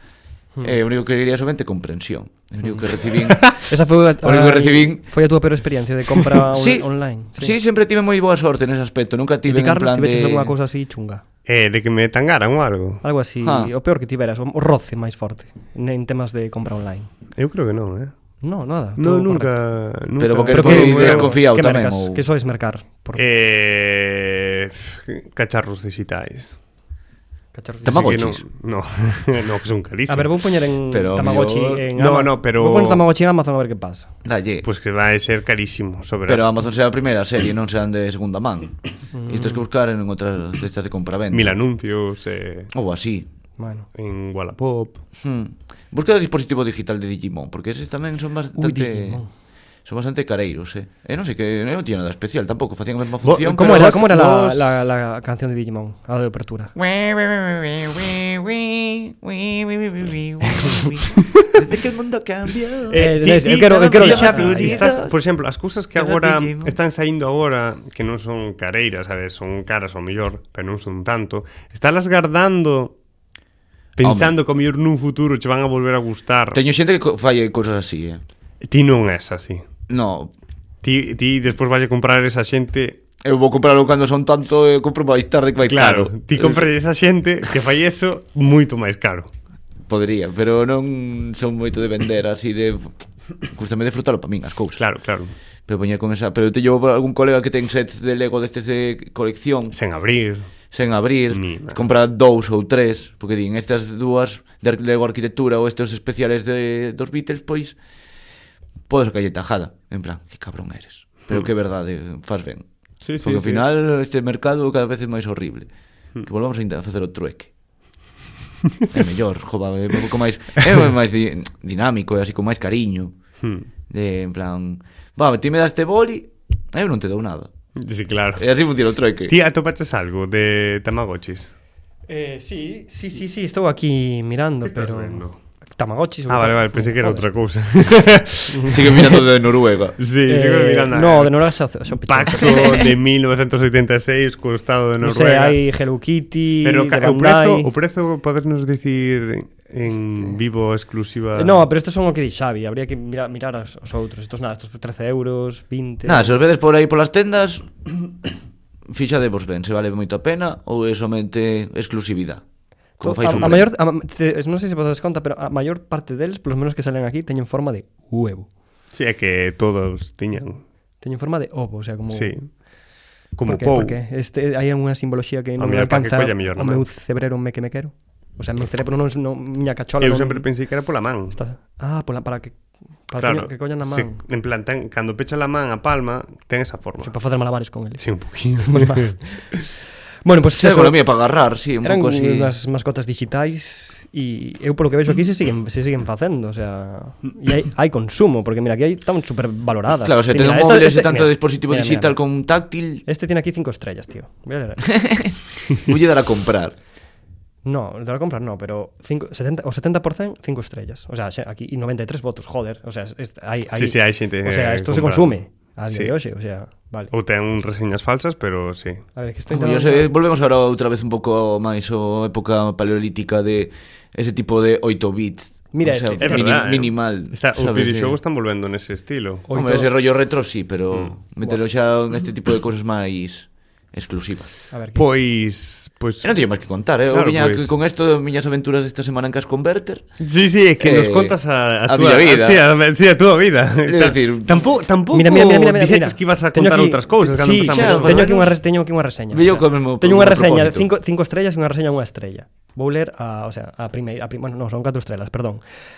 Hmm. Eh, o único que quería somente comprensión. O único que recibín Esa foi a, O único que recibín- foi a túa peor experiencia de compra on, online. Sí. sempre tive moi boa sorte nese aspecto, nunca Ti, tive en plan Carlos, tiveches de algunha cousa así chunga. Eh, de que me tangaran ou algo. Algo así, Ja. o peor que tiveras, o, o roce máis forte ne- en temas de compra online. Eu creo que non, eh. No, nada. No, todo correcto. nunca, nunca. Pero porque Pero todo que, Todo desconfiado que tamén, mercas, ou- que sois mercar por Eh, f- cacharros digitais. cacharros. Tama- Así que Tamagotchis. Non, non, no, que son carísimos. A ver, vou poñer en Pero Tamagotchi mellor- en No, Ama- no, pero- Vou poñer Tamagotchi en Amazon a ver que pasa. Dalle. Pues que vai ser carísimo, sobre Pero Amazon será a primeira serie, non serán de segunda man. Hmm. Isto es que buscar en outras destas de compraventa. mil anuncios eh, Ou así. Bueno. en Wallapop. Hmm. Busca o dispositivo digital de Digimon, porque eses tamén son Ui, bastante... Digimon. son bastante careiros, eh. Eh, non sei que non tiña nada especial tampouco, facían a mesma Bo- función. Como pero era, vos- como era vos- la, la, la canción de Digimon, a de apertura? Desde que o mundo cambiou. Eh, ti- des- eu ti- quero- eu quero- ti xa ah, estás- por exemplo, as cousas que Cada agora Digimon. están saindo agora que non son careiras, sabes, son caras ao mellor, pero non son tanto, estálas gardando pensando que ao mellor nun futuro che van a volver a gustar. Teño xente que co- fai cousas así, eh. Ti non és así. No, Ti, ti despois vais a comprar esa xente eu vou comprarlo cando son tanto e compro máis tarde que vai Eh, Claro, caro. Eh, ti compras esa xente que fai eso moito máis caro. Podería, pero non son moito de vender así de Gústame de frutalo para min as cousas. Claro, claro. Pero poñer con esa, pero te llevo algún colega que ten sets de Lego destes de colección Sen abrir. sen abrir, Ni nada. compra dous ou tres, porque din estas dúas de ar- Lego arquitectura ou estes especiales de dos Beatles, pois podes calle tajada, en plan, que cabrón eres. Pero que verdade, faz ben. Sí, sí, porque ao sí. Hmm. final este mercado cada vez é máis horrible. Que volvamos a intentar facer o trueque. é mellor, jova, é un pouco máis é máis di, dinámico, é así con máis cariño. Hmm. De, en plan, va, ti me das este boli, eu non te dou nada. Sí, claro. E así funciona o trueque. Ti atopaches algo de Tamagotchis. Eh, sí, sí, sí, sí, estou aquí mirando, Que estás pero... vendo? Tamagotchi. Ah, vale, vale, pensei que era outra cousa. sí, Sigue mirando de Noruega. sigo mirando. Eh, No, de Noruega xa, xa Un Pacto de 1986 co Estado de Non sei, Noruega. hai Hello Kitty, Pero de ca- o prezo, Bandai... Eh, o prezo podernos dicir en vivo exclusiva. Eh, No, pero estos son o que di Xavi, habría que mirar, mirar as- os outros. Estos nada, estos 13 euros, 20... Nada, se os vedes por aí polas tendas Fixa de vos ben, se vale moito a pena Ou é somente exclusividade Como To- fai a, un a maior, a, ma- te- non sei se vos dades conta, pero a maior parte deles, polos menos que salen aquí, teñen forma de huevo. Si é que todos tiñan. Teñen forma de ovo, o sea, como... Sí. Como porque, Pou. porque este, hai unha simboloxía que non me mellor pa que alcanza colla mellor, o non? meu cerebro me que me quero. O sea, meu cerebro non, non miña cachola Eu non... sempre pensei que era pola man. Está... Ah, pola, para que... Para que, que collan na se- man. Sí. en plan, ten, cando pecha la man a palma, ten esa forma. Para facer malabares con eles. Sí, un poquinho. bueno, pois Sí, pues, economía para agarrar, sí, un Eran pouco así unhas mascotas digitais e eu polo que vexo aquí se siguen se siguen facendo, o sea, e hai, hai consumo, porque mira, aquí hai están super valoradas. Claro, se Sí, ten un mira, móvil esta- ese este- tanto mira, dispositivo mira, digital mira. con táctil Este tiene aquí cinco estrellas, tío. Mira, mira. Voulle dar a comprar No, de la compra no, pero cinco, 70, o 70% cinco estrellas. O sea, xe- aquí y 93 votos, joder. O sea, es- es- hai, hai, Sí, sí, hai xente, O sea, eh, isto se comprando. consume. A día Sí. de hoxe, o sea, vale. Ou ten reseñas falsas, pero sí. A ver, que estoy Yo intentando- se, volvemos ahora outra vez un pouco máis o época paleolítica de ese tipo de 8 bits Mira o sea, este. É mini- verdad, eh. minimal Está, os sabes, videoxogos de- están volvendo nese estilo. Oito- Hombre, ese rollo retro sí, pero mm. metelo xa neste tipo de cousas máis exclusivas A ver, Pues que... Pois, pois Eu non teño máis que contar, eh? Claro, Claro, viña pois. pues... con esto, miñas aventuras desta semana en Cas Converter. Sí, sí, é que nos Eh, contas a, a, a túa miña vida. Sí, a, sí, a túa vida. É dicir, tampouco, tampouco Mira, mira, mira, mira, mira, dixeches mira. que ibas a Teño contar aquí- outras cousas cando sí, empezamos. xa, isto. por teño aquí menos. unha, res- teño aquí unha reseña. Veo o sea, que mesmo- teño unha mesmo reseña de propósito. cinco, cinco estrellas e unha reseña unha estrella. Vou ler a, o sea, a primeira, a prim, bueno, non, son catro estrelas, perdón.